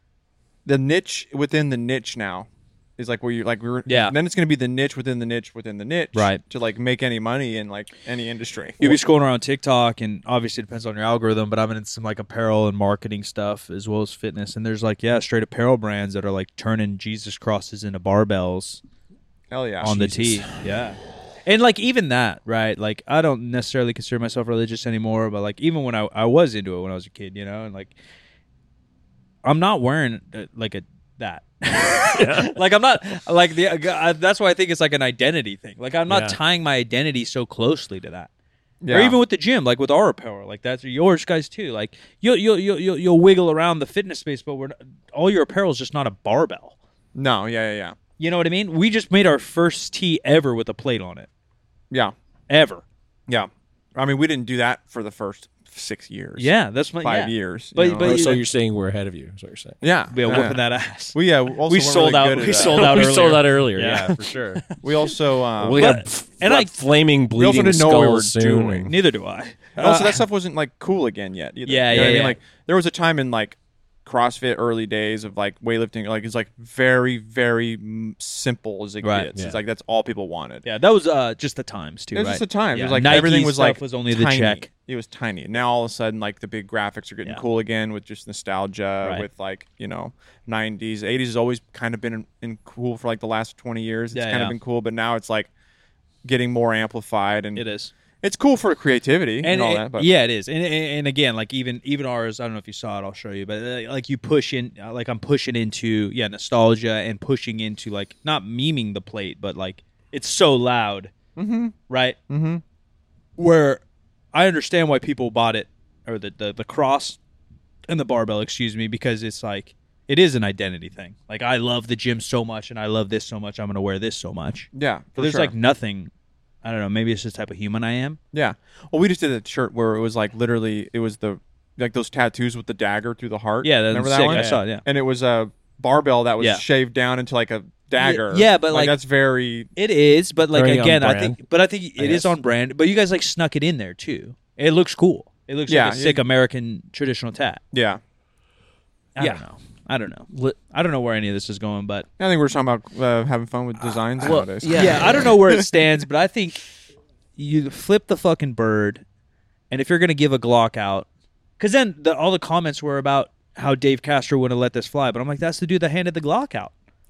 the niche within the niche now is like where you like we were. Yeah. Then it's gonna be the niche within the niche within the niche. Right. To like make any money in like any industry. You'll be scrolling around TikTok, and obviously it depends on your algorithm. But I'm in some like apparel and marketing stuff as well as fitness. And there's like yeah, straight apparel brands that are like turning Jesus crosses into barbells Hell yeah. on the tee. Yeah. And like even that, right? Like I don't necessarily consider myself religious anymore, but like even when I, I was into it when I was a kid, you know, and like I'm not wearing uh, like a that. like I'm not like uh, the I, that's why I think it's like an identity thing. Like I'm not Yeah. tying my identity so closely to that. Yeah. Or even with the gym, like with Aura Power, like that's yours guys too. Like you'll you'll you'll you'll, you'll wiggle around the fitness space, but we're not, all your apparel is just not a barbell. No, yeah, yeah, yeah, You know what I mean? We just made our first tee ever with a plate on it. yeah, Ever. yeah. I mean, we didn't do that for the first six years. Yeah, that's my five yeah. years. you But- know? but Oh, you- so you're saying we're ahead of you? Is what you're saying? yeah, We are yeah. whooping that ass. We yeah, also we weren't sold really out. good at We that. sold out. we earlier. sold out earlier. Yeah, Yeah. for sure. We also um, We But- got f- and and I- flaming bleeding also didn't know what we were skulls soon. doing. Neither do I. And also, that stuff wasn't like cool again yet. Either. Yeah, you know yeah, what I mean, yeah. like there was a time in like CrossFit early days of like weightlifting, like it's like very, very mm, simple as it Right, gets. yeah. It's like that's all people wanted. Yeah, that was uh, just the times too. It was right? just a time. Yeah. It was like Nike everything was stuff like was only tiny. the check. It was tiny. Now all of a sudden, like the big graphics are getting Yeah. cool again with just nostalgia, Right. with like you know '90s, '80s has always kind of been in, in cool for like the last 20 years. It's Yeah, kind yeah. of been cool, but now it's like getting more amplified, and It is. it's cool for creativity and, all it- that. But yeah, it is. And, and and again, like even even ours, I don't know if you saw it. I'll show you, but uh, like you push in, uh, like I'm pushing into yeah nostalgia and pushing into like not memeing the plate, but like it's so loud, Mhm. right? hmm Where I understand why people bought it or the the, the cross and the barbell, excuse me, because it's like it is an identity thing. Like I love the gym so much, and I love this so much. I'm gonna wear this so much. yeah, for But there's sure. like nothing. I don't know. Maybe it's just the type of human I am. Yeah. Well, we just did a shirt where it was like literally it was the like those tattoos with the dagger through the heart. Yeah, that remember was that sick. one? I saw it, yeah. And it was a barbell that was Yeah. shaved down into like a dagger. yeah, but, like- that's very It is, but like Very on again, I brand, think, but I think it is I guess. on brand. But you guys like snuck it in there too. It looks cool. It looks Yeah, like a sick American traditional tat. yeah. I Yeah. don't know. I don't know. I don't know where any of this is going, but I think we we're talking about uh, having fun with designs nowadays. yeah. I don't know where it stands, but I think you flip the fucking bird, and if you're gonna give a Glock out, because then the, all the comments were about how Dave Castro would have let this fly, but I'm like, that's the dude that handed the Glock out.